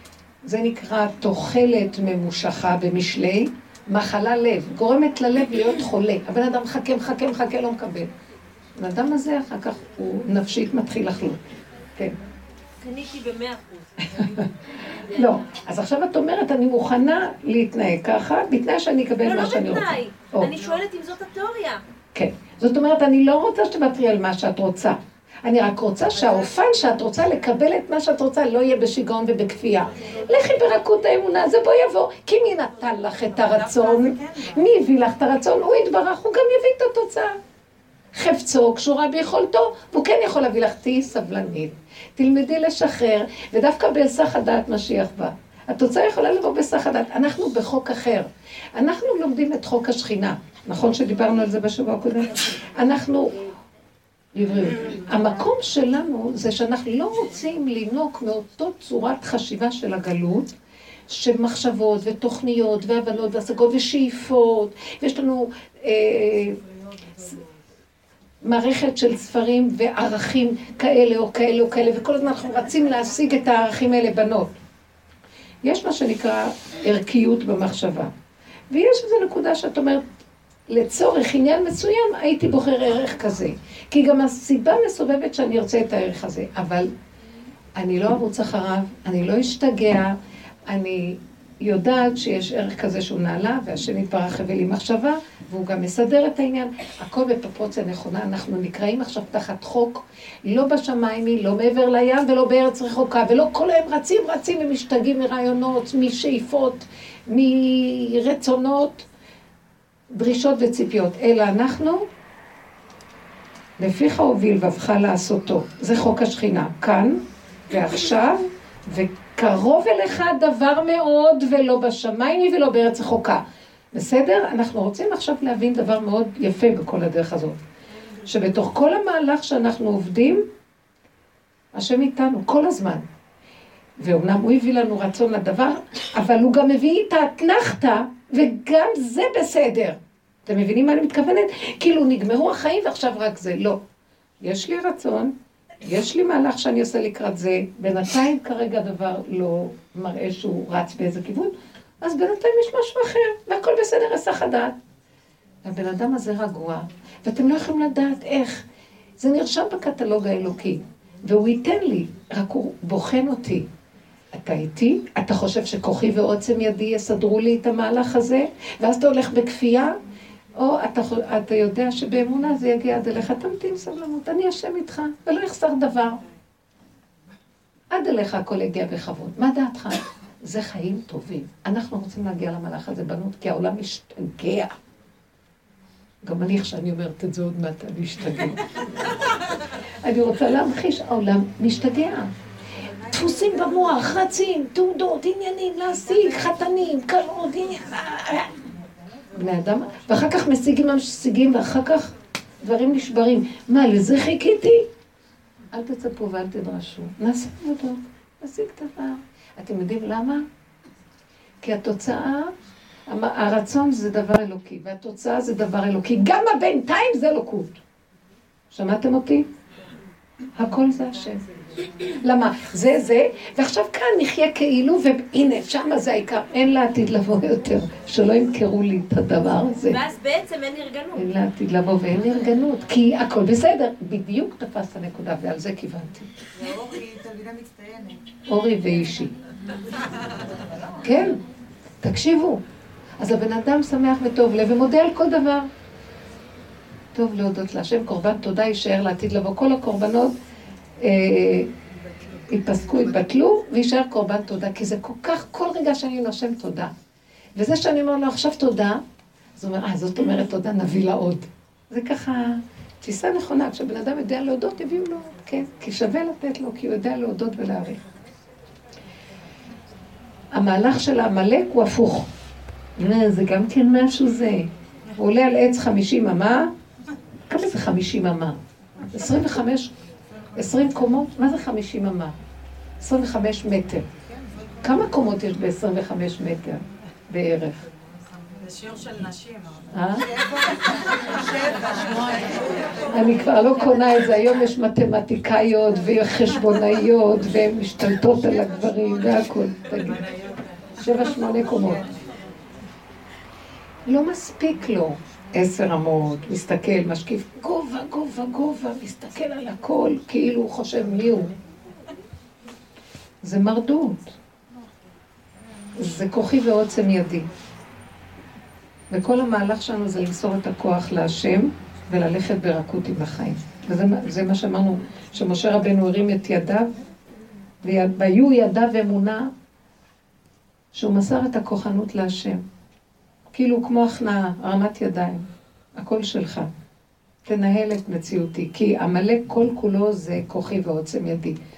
זה נקרא תוחלת ממושכה במשלי, מחלה לב, גורמת ללב להיות חולה. הבן אדם מחכה, מחכה, מחכה, לא מקבל. הבן אדם הזה אחר כך הוא נפשית מתחיל לחלות. כן. קניתי במאה אחוז. לא. אז עכשיו את אומרת, אני מוכנה להתנהג ככה, בתנאי שאני אקבל לא, מה לא שאני רוצה. לא, לא בתנאי. אני שואלת אם זאת התיאוריה. כן. זאת אומרת, אני לא רוצה שתוותרי על מה שאת רוצה. אני רק רוצה שהאופן שאת רוצה לקבל את מה שאת רוצה לא יהיה בשיגעון ובכפייה. לכי ברכות האמונה, זה בוא יבוא. כי מי נתן לך את הרצון? מי הביא לך את הרצון? הוא יתברך, הוא גם יביא את התוצאה. חפצו קשורה ביכולתו, והוא כן יכול להביא לך, תהיי סבלנית. תלמדי לשחרר, ודווקא בהיסח הדעת משיח בא. התוצאה יכולה לבוא בהיסח הדעת. אנחנו בחוק אחר. אנחנו לומדים את חוק השכינה. נכון שדיברנו על זה בשבוע הקודם? אנחנו המקום שלנו זה שאנחנו לא רוצים לנהוג מאותו צורת חשיבה של הגלות, שמחשבות ותוכניות והבנות והשגות ושאיפות, ויש לנו אה, מערכת של ספרים וערכים כאלה או כאלה או כאלה, וכל הזמן אנחנו רצים להשיג את הערכים האלה בנות. יש מה שנקרא ערכיות במחשבה. ויש איזו נקודה שאת אומרת, לצורך עניין מסוים הייתי בוחר ערך כזה. כי גם הסיבה מסובבת שאני ארצה את הערך הזה. אבל אני לא ארוץ אחריו, אני לא אשתגע, אני יודעת שיש ערך כזה שהוא נעלה, והשם יתברך הביא לי מחשבה, והוא גם מסדר את העניין. הכל בפרופורציה נכונה, אנחנו נקראים עכשיו תחת חוק, לא בשמיים, לא מעבר לים ולא בארץ רחוקה, ולא כל היום רצים רצים ומשתגעים מרעיונות, משאיפות, מרצונות, דרישות וציפיות, אלא אנחנו, לפיך הוביל ובך לעשותו. זה חוק השכינה, כאן ועכשיו, וקרוב אליך דבר מאוד, ולא בשמיים ולא בארץ רחוקה. בסדר? אנחנו רוצים עכשיו להבין דבר מאוד יפה בכל הדרך הזאת. שבתוך כל המהלך שאנחנו עובדים, השם איתנו כל הזמן. ואומנם הוא הביא לנו רצון לדבר, אבל הוא גם מביא את האתנחתא, וגם זה בסדר. אתם מבינים מה אני מתכוונת? כאילו נגמרו החיים ועכשיו רק זה. לא. יש לי רצון, יש לי מהלך שאני עושה לקראת זה, בינתיים כרגע הדבר לא מראה שהוא רץ באיזה כיוון, אז בינתיים יש משהו אחר, והכל בסדר, הסח הדעת. הבן אדם הזה רגוע, ואתם לא יכולים לדעת איך. זה נרשם בקטלוג האלוקי, והוא ייתן לי, רק הוא בוחן אותי. אתה איתי? אתה חושב שכוחי ועוצם ידי יסדרו לי את המהלך הזה? ואז אתה הולך בכפייה? או אתה, אתה יודע שבאמונה זה יגיע עד אליך, תמתין סבלנות, אני אשם איתך, ולא יחסר דבר. עד אליך הכל יגיע בכבוד. מה דעתך? זה חיים טובים. אנחנו רוצים להגיע למהלך הזה, בנות, כי העולם משתגע. גם אני, איך שאני אומרת את זה עוד מעט, אני אשתגע. אני רוצה להמחיש, העולם משתגע. דפוסים במוח, רצים, תעודות, עניינים, להשיג, חתנים, קלות, עניינים. בני אדם, ואחר כך משיגים משיגים, ואחר כך דברים נשברים. מה, לזה חיכיתי? אל תצפו ואל תדרשו. נעשה עבודות, נשיג דבר. אתם יודעים למה? כי התוצאה, הרצון זה דבר אלוקי, והתוצאה זה דבר אלוקי. גם הבינתיים זה אלוקות. שמעתם אותי? הכל זה השם. למה? זה זה, ועכשיו כאן נחיה כאילו, והנה, שמה זה העיקר, אין לעתיד לבוא יותר, שלא ימכרו לי את הדבר הזה. ואז בעצם אין נרגנות. אין לעתיד לבוא ואין נרגנות, כי הכל בסדר, בדיוק תפסת הנקודה, ועל זה כיוונתי. ואורי תלמידה מצטיינת. אורי ואישי. כן, תקשיבו. אז הבן אדם שמח וטוב לב ומודה על כל דבר. טוב להודות להשם, קורבן תודה יישאר לעתיד לבוא. כל הקורבנות אה, ייפסקו, יתבטלו, ויישאר קורבן תודה, כי זה כל כך, כל רגע שאני נושם תודה. וזה שאני אומר לו עכשיו תודה, אז הוא אומר, אה, זאת אומרת תודה, נביא לה עוד. זה ככה תפיסה נכונה, כשבן אדם יודע להודות, יביאו לו, כן? כי שווה לתת לו, כי הוא יודע להודות ולהעריך. המהלך של העמלק הוא הפוך. זה גם כן משהו זה. הוא עולה על עץ חמישים אמה, כמה זה חמישים אמה? עשרים וחמש 20 קומות? מה זה 50 אמה? 25 מטר. כמה קומות יש ב-25 מטר בערך? זה שיעור של נשים. אה? אני כבר לא קונה את זה, היום יש מתמטיקאיות וחשבונאיות והן משתלטות על הגברים והכול. שבע, שמונה קומות. לא מספיק לו. עשר אמות, מסתכל, משקיף, גובה, גובה, גובה, מסתכל על הכל, כאילו הוא חושב מי הוא. זה מרדות. זה כוחי ועוצם ידי. וכל המהלך שלנו זה למסור את הכוח להשם וללכת ברכות עם החיים. וזה מה שאמרנו, שמשה רבנו הרים את ידיו, והיו ידיו אמונה שהוא מסר את הכוחנות להשם. כאילו כמו הכנעה, הרמת ידיים. הכל שלך. תנהל את מציאותי, כי עמלק כל כולו זה כוחי ועוצם ידי,